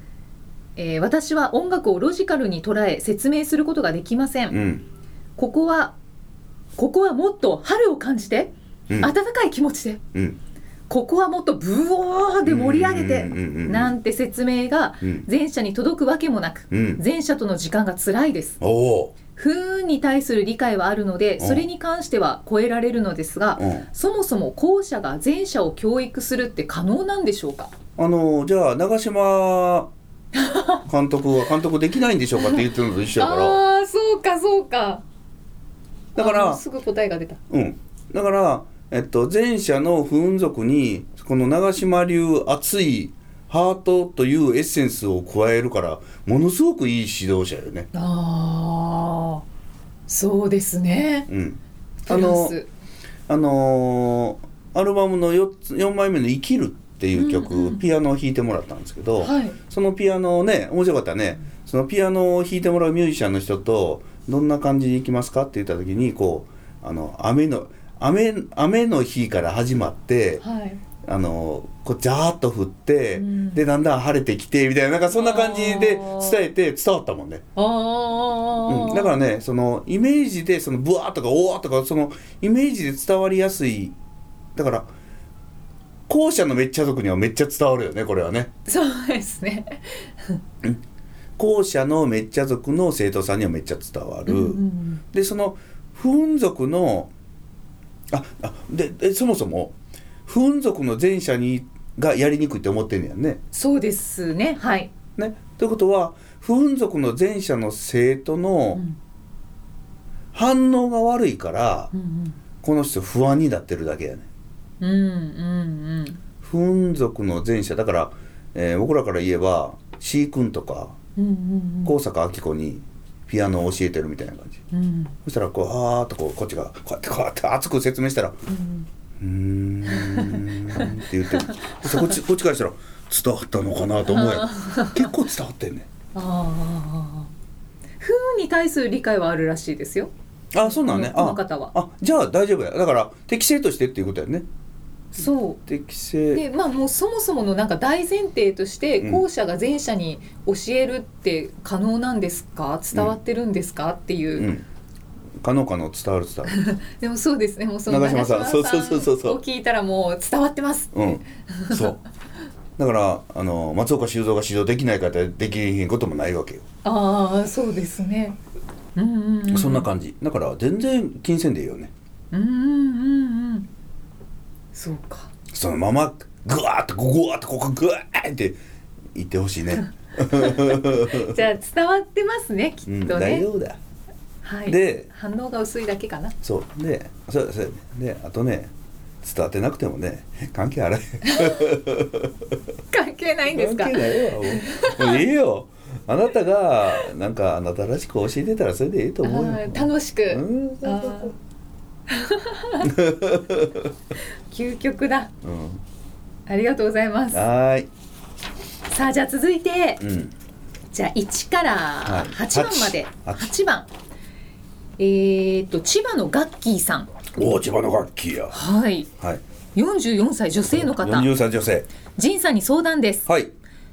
えー私は音楽をロジカルに捉え説明することができませんうんうんここはここはもっと春を感じて、うん温かい気持ちでうんここはもっとブオーで盛り上げて、うんうんうんうんなんて説明がうん前者に届くわけもなく、うん前者との時間が辛いですおお不運に対する理解はあるのでうんそれに関しては超えられるのですが、うんそもそも後者が前者を教育するって可能なんでしょうかあのじゃあ長嶋監督は監督できないんでしょうかって言ってるのと一緒だからあーそうかそうかだかあらもうすぐ答えが出たうん、だから、えっと、前者の不運族にこの長島流熱いハートというエッセンスを加えるからものすごくいい指導者よね。あーそうですねうん、プあラのスあのーアルバムの 4, つ4枚目の「生きる」っていう曲、うんうんピアノを弾いてもらったんですけど、はいそのピアノをね面白かったねそのピアノを弾いてもらうミュージシャンの人とどんな感じに行きますかって言った時にこうあの雨の雨雨の日から始まってはいあのこうジャーッと降って、うんでだんだん晴れてきてみたいななんかそんな感じであー伝えて伝わったもんね。ああ、うん、だからねそのイメージでそのブワーとかおーとかそのイメージで伝わりやすいだから後者のめっちゃ族にはめっちゃ伝わるよねこれはねそうですね後者のめっちゃ族の生徒さんにはめっちゃ伝わる、うんでその不運族のああででそもそも不運族の前者にがやりにくいって思ってんねやんねそうですねはい、ねということは不運族の前者の生徒うのん反応が悪いから、うんこの人不安になってるだけやねうんうん不運族の前者だから、えー僕らから言えば C 君とかうんうんうん高坂明子にピアノを教えてるみたいな感じうんうんそしたらこうあーっとこうこっちがこうやってこうやって熱く説明したら「ううんーん」って言ってるそしたらこっ ちこっちからしたら伝わったのかなと思うやん結構伝わってんねああ不運に対する理解はあるらしいですよあそうなのねこのあこの方はあじゃあ大丈夫やだから適正としてっていうことやねそう適正でまあもうそもそものなんか大前提としてうん後者が前者に教えるって可能なんですか伝わってるんですかっていう、うん可能可能伝わる伝わるでもそうですねもうその長嶋さん長嶋そうそうそうそうを聞いたらもう伝わってます うん、そう。だからあの松岡修造が指導できない方はできへんこともないわけよ、ああそうですねうんうん、うん、そんな感じだから全然金銭でいいよねうんうんうんうんそうかそのままグワーッとグワーッとここグワーって言ってほしいね、じゃあ伝わってますねきっうとね、ん、大丈夫だはい、で反応が薄いだけかなそうでそうそうであとね伝わってなくてもね関係あらへん関係ないんですか関係ないわもうもういいよあなたがなんかあなたらしく教えてたらそれでいいと思うよあー楽しく、うんあー究極だうんありがとうございますはーい、さあじゃあ続いてうんじゃあ1からい8番まで、八8番えー、っと千葉のガッキーさんおお千葉の楽器やはいはい44歳女性の方43女性仁さんに相談ですはい